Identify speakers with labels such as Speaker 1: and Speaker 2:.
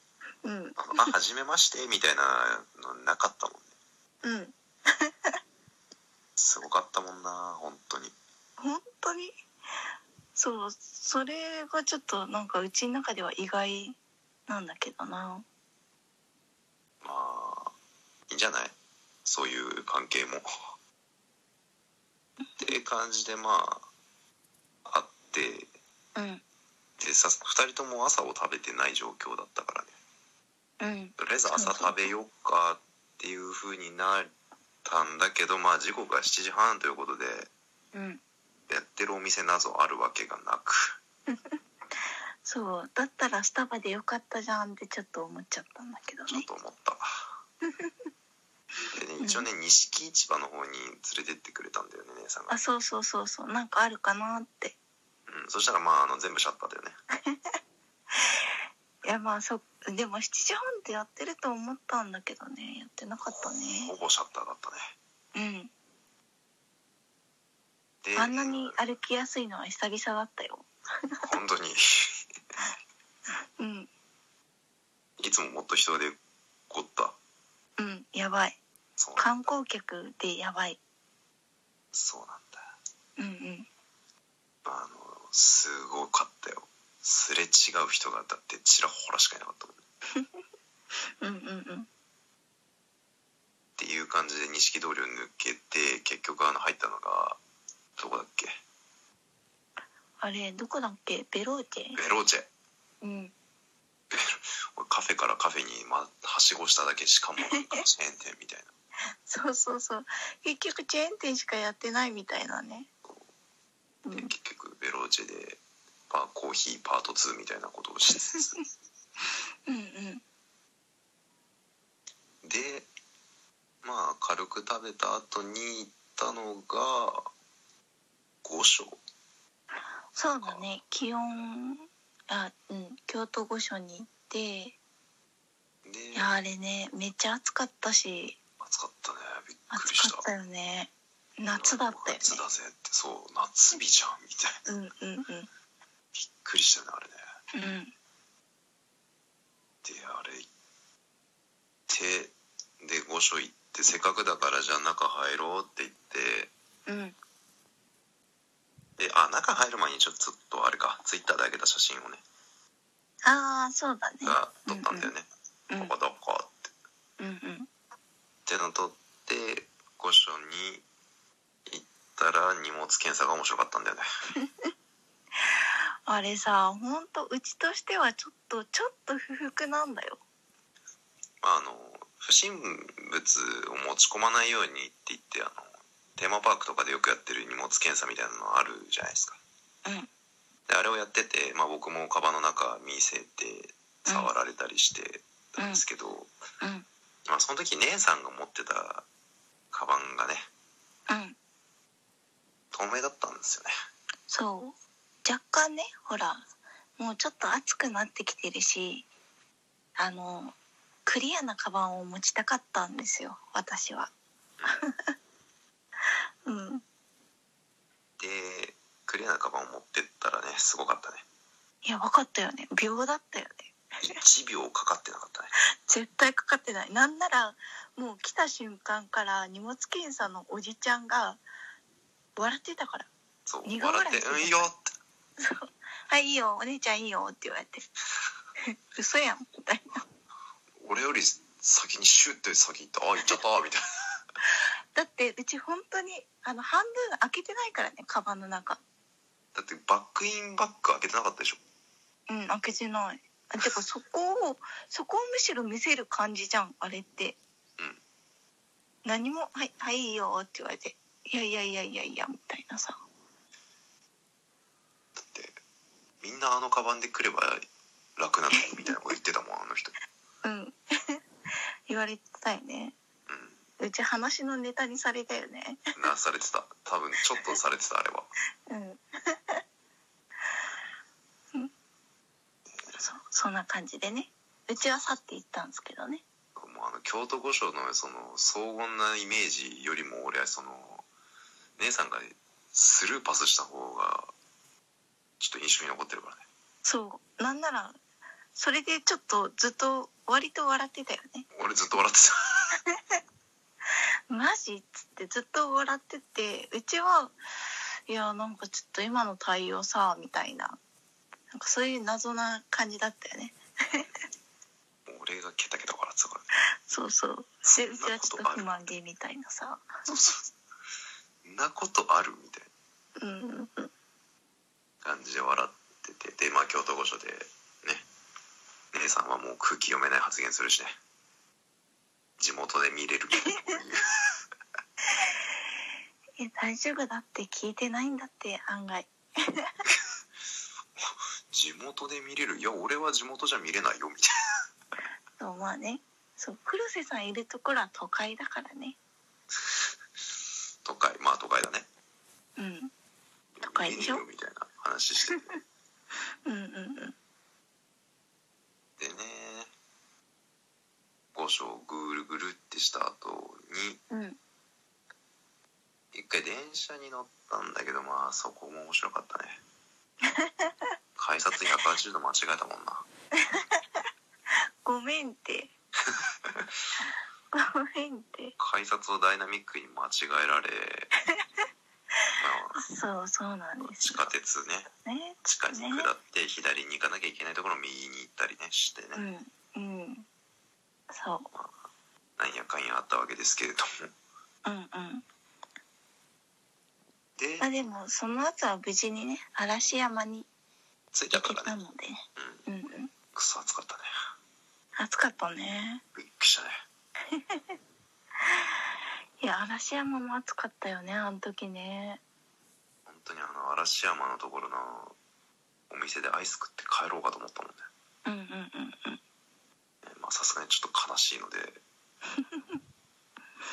Speaker 1: うん、
Speaker 2: ああ初めましてみたいなのなかったもんね
Speaker 1: うん。
Speaker 2: すごかったもんな本当に
Speaker 1: 本当にそう、それがちょっとなんかうちの中では意外なんだけどな。
Speaker 2: まあいいんじゃないそういう関係 も。って感じでまあ会って
Speaker 1: うん、
Speaker 2: でさ2人とも朝を食べてない状況だったからね
Speaker 1: うん、
Speaker 2: とりあえず朝食べようかっていう風になったんだけどまあ時刻が7時半ということで
Speaker 1: うん。
Speaker 2: やってるお店などあるわけがなく
Speaker 1: そう、だったらスタバでよかったじゃんってちょっと思っちゃったんだけど
Speaker 2: ちょっ
Speaker 1: ね。
Speaker 2: と思 った。でね一応ね錦市場の方に連れてってくれたんだよね姉さんが
Speaker 1: あ、。そうそうそうそう、なんかあるかなって。
Speaker 2: うん、そしたらまああの全部シャッターだよね。
Speaker 1: いやまあそでも7時半ってやってると思ったんだけどねやってなかった
Speaker 2: ほ
Speaker 1: ね
Speaker 2: ぼシャッターだったね。
Speaker 1: う
Speaker 2: で
Speaker 1: んあんなに歩きやすいのは久々だったよ
Speaker 2: 本当に
Speaker 1: うん
Speaker 2: いつももっと人で凝った
Speaker 1: うんやばい
Speaker 2: そうなん
Speaker 1: 観光客でやばい
Speaker 2: そうなんだ
Speaker 1: うんうん
Speaker 2: あのすごかったよすれ違う人がだってちらほらしかいなかったもん
Speaker 1: うんうん
Speaker 2: っていう感じで錦通りを抜けて結局あの入ったのがどこだっけ
Speaker 1: あれどこだっけベローチェ
Speaker 2: ベローチェ
Speaker 1: うん
Speaker 2: 俺カフェからカフェに、ま、はしごしただけしかもなん かチェーン店みたいな
Speaker 1: そうそうそう結局チェーン店しかやってないみたいなねう
Speaker 2: で
Speaker 1: ん
Speaker 2: 結局ベローチェでバーコーヒーパート2みたいなことをしつつ
Speaker 1: うんうん
Speaker 2: でまあ軽く食べた後に行ったのが五所
Speaker 1: そうだね気温あうん京都御所に行って
Speaker 2: で
Speaker 1: いやあれねめっちゃ暑かったし
Speaker 2: 暑かったねびっくり
Speaker 1: 暑
Speaker 2: し
Speaker 1: か
Speaker 2: た
Speaker 1: ったよね。夏だったよ
Speaker 2: 夏だぜってそう夏日じゃんみたいな
Speaker 1: ねうんうんう
Speaker 2: び
Speaker 1: ん
Speaker 2: っくりしたねあれね
Speaker 1: うん
Speaker 2: であれ行ってで御所行ってせっかくだからじゃあ中入ろうって言っ
Speaker 1: うん
Speaker 2: てであ中入る前にちょっとちょっとあれかツイッターで上げた写真をね
Speaker 1: ああそうだね
Speaker 2: が撮ったんだよね、
Speaker 1: うん
Speaker 2: ここどこって
Speaker 1: うんうん
Speaker 2: ってのとって御所に行ったら荷物検査が面白かったんだよね
Speaker 1: あれさほんとうちとしてはちょっとちょっと不服なんだよ
Speaker 2: まああの不審物を持ち込まないようにって言ってあのテーマパークとかでよくやってる荷物検査みたいなのあるじゃないですか
Speaker 1: うん
Speaker 2: であれをやってて、まあ、僕もカバンの中見せて触られたりしてたんですけど、
Speaker 1: うん
Speaker 2: まあ、その時姉さんが持ってたカバンがね
Speaker 1: うん
Speaker 2: 透明だったんですよね
Speaker 1: そう若干ねほらもうちょっと暑くなってきてるしあのクリアなカバンを持ちたかったんですよ私は うん
Speaker 2: でクリアなカバンを持ってったらねすごかったね
Speaker 1: いや分かったよね秒だったよね
Speaker 2: 1秒かかってなかったね
Speaker 1: 絶対かかってないなんならもう来た瞬間から荷物検査のおじちゃんが笑ってたから
Speaker 2: そう笑
Speaker 1: 苦笑い
Speaker 2: って「
Speaker 1: してた
Speaker 2: うんいいよ」って
Speaker 1: 「はいいいよお姉ちゃんいいよ」って言われて 「嘘やん」 みたいな
Speaker 2: 俺より先にシュッて先行った「あ行っちゃった」みたいな
Speaker 1: だってうち本当にあの半分開けてないからねカバンの中
Speaker 2: だってバックインバック開けてなかったでしょ
Speaker 1: うん開けてないあてかそこをそこをむしろ見せる感じじゃんあれって、
Speaker 2: うん
Speaker 1: 何も「はいはいいいよ」って言われて「いやいやいやいやいや」みたいなさ
Speaker 2: だってみんなあのカバンで来れば楽なのにみたいなこと言ってたもんあの人
Speaker 1: うん 言われてたよね
Speaker 2: う
Speaker 1: うち話のネタにされたよね
Speaker 2: んなされてた多分ちょっとされてたあれは
Speaker 1: うん うんそそんな感じでねうちは去っていったんですけどね
Speaker 2: もうあの京都御所のその荘厳なイメージよりも俺はその姉さんがスルーパスした方がちょっと印象に残ってるからね
Speaker 1: そうなんならそれでちょっとずっと割と笑ってたよね
Speaker 2: 俺ずっと笑ってた
Speaker 1: マジっつってずっと笑っててうちはいやなんかちょっと今の対応さみたいななんかそういう謎な感じだったよね
Speaker 2: 俺がケタケタ笑ってたからね
Speaker 1: そうそうでうちはちょっと不満げみたいなさ
Speaker 2: そうそうなことあるみたい
Speaker 1: うんうんうん
Speaker 2: な感じで笑っててでまあ京都御所でね姉さんはもう空気読めない発言するしね地元で見 れる
Speaker 1: え大丈夫だって聞いてないんだって案外
Speaker 2: 地元で見れるいや俺は地元じゃ見れないよみたいな
Speaker 1: そうまあねそう黒瀬さんいるところは都会だからね
Speaker 2: 都会まあ都会だね
Speaker 1: うん都会でしょ
Speaker 2: 見れるよみたいな話してて
Speaker 1: うんうんうん
Speaker 2: でね御所をぐるぐるってした後に
Speaker 1: うん
Speaker 2: 一回電車に乗ったんだけどまあそこも面白かった ね改札180度間違えたもんな
Speaker 1: ごめんって ごめんって
Speaker 2: 改札をダイナミックに間違えられ、まあ、
Speaker 1: そうそうなんで
Speaker 2: 地
Speaker 1: す
Speaker 2: 下鉄ね
Speaker 1: よね
Speaker 2: 地下に下って左に行かなきゃいけないところを右に行ったりねしてね、
Speaker 1: うんうんそ
Speaker 2: なんやかんやあったわけですけれども
Speaker 1: ううんうん
Speaker 2: で
Speaker 1: まあでもその後は無事にね嵐山に
Speaker 2: 着いたか
Speaker 1: 行け
Speaker 2: ら
Speaker 1: た
Speaker 2: ね
Speaker 1: のでうんうん
Speaker 2: くそ暑かったね
Speaker 1: 暑かったね
Speaker 2: びっくりしたね
Speaker 1: いや嵐山も暑かったよねあの時ね
Speaker 2: 本当にあの嵐山のところのお店でアイス食って帰ろうかと思ったもんね
Speaker 1: うんうんうんうん
Speaker 2: ねまあさすがにちょっと悲し いので